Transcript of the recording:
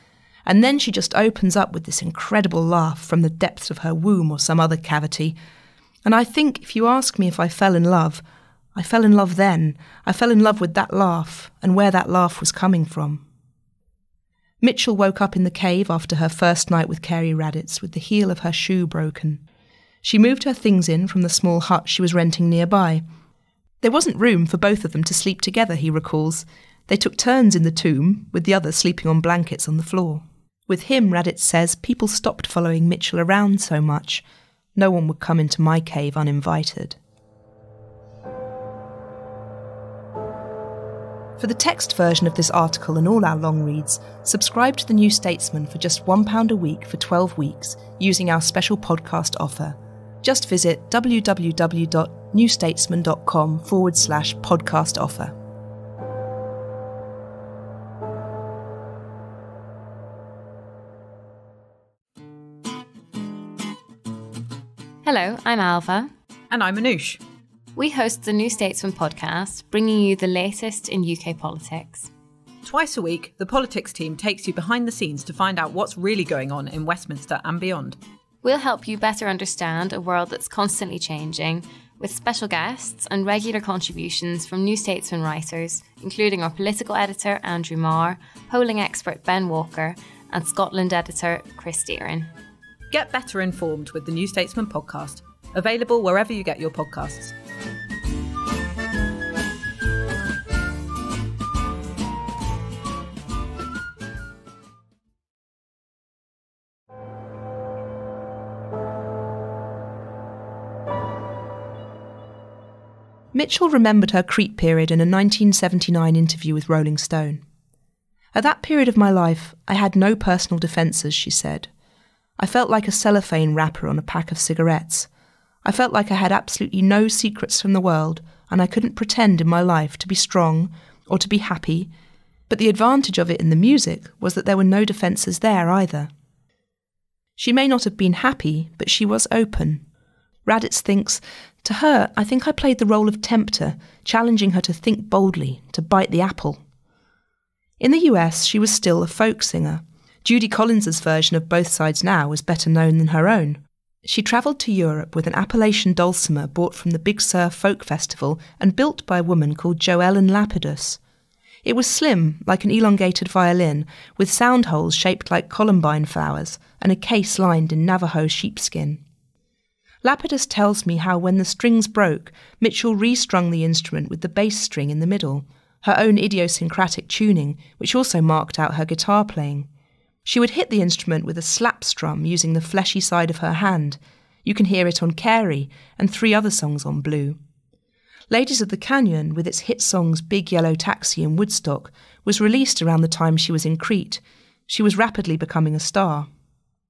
And then she just opens up with this incredible laugh from the depths of her womb or some other cavity. And I think if you ask me if I fell in love, I fell in love then. I fell in love with that laugh and where that laugh was coming from. Mitchell woke up in the cave after her first night with Cary Raditz with the heel of her shoe broken. She moved her things in from the small hut she was renting nearby. There wasn't room for both of them to sleep together, he recalls. They took turns in the tomb, with the other sleeping on blankets on the floor. With him, Raditz says, people stopped following Mitchell around so much. No one would come into my cave uninvited. For the text version of this article and all our long reads, subscribe to The New Statesman for just £1 a week for 12 weeks using our special podcast offer. Just visit www.newstatesman.com forward slash podcast offer. Hello, I'm Alva. And I'm Anoosh. We host the New Statesman podcast, bringing you the latest in UK politics. Twice a week, the politics team takes you behind the scenes to find out what's really going on in Westminster and beyond. We'll help you better understand a world that's constantly changing with special guests and regular contributions from New Statesman writers, including our political editor Andrew Marr, polling expert Ben Walker, and Scotland editor Chris Deerin. Get better informed with the New Statesman podcast, available wherever you get your podcasts. Mitchell remembered her Crete period in a 1979 interview with Rolling Stone. At that period of my life, I had no personal defences, she said. I felt like a cellophane wrapper on a pack of cigarettes. I felt like I had absolutely no secrets from the world, and I couldn't pretend in my life to be strong or to be happy. But the advantage of it in the music was that there were no defences there either. She may not have been happy, but she was open. Raditz thinks, to her, I think I played the role of tempter, challenging her to think boldly, to bite the apple. In the US, she was still a folk singer, Judy Collins's version of Both Sides Now was better known than her own. She travelled to Europe with an Appalachian dulcimer bought from the Big Sur Folk Festival and built by a woman called Joellen Lapidus. It was slim, like an elongated violin, with sound holes shaped like columbine flowers and a case lined in Navajo sheepskin. Lapidus tells me how when the strings broke, Mitchell restrung the instrument with the bass string in the middle, her own idiosyncratic tuning, which also marked out her guitar playing. She would hit the instrument with a slap strum using the fleshy side of her hand. You can hear it on Carey and three other songs on Blue. Ladies of the Canyon, with its hit songs Big Yellow Taxi and Woodstock, was released around the time she was in Crete. She was rapidly becoming a star.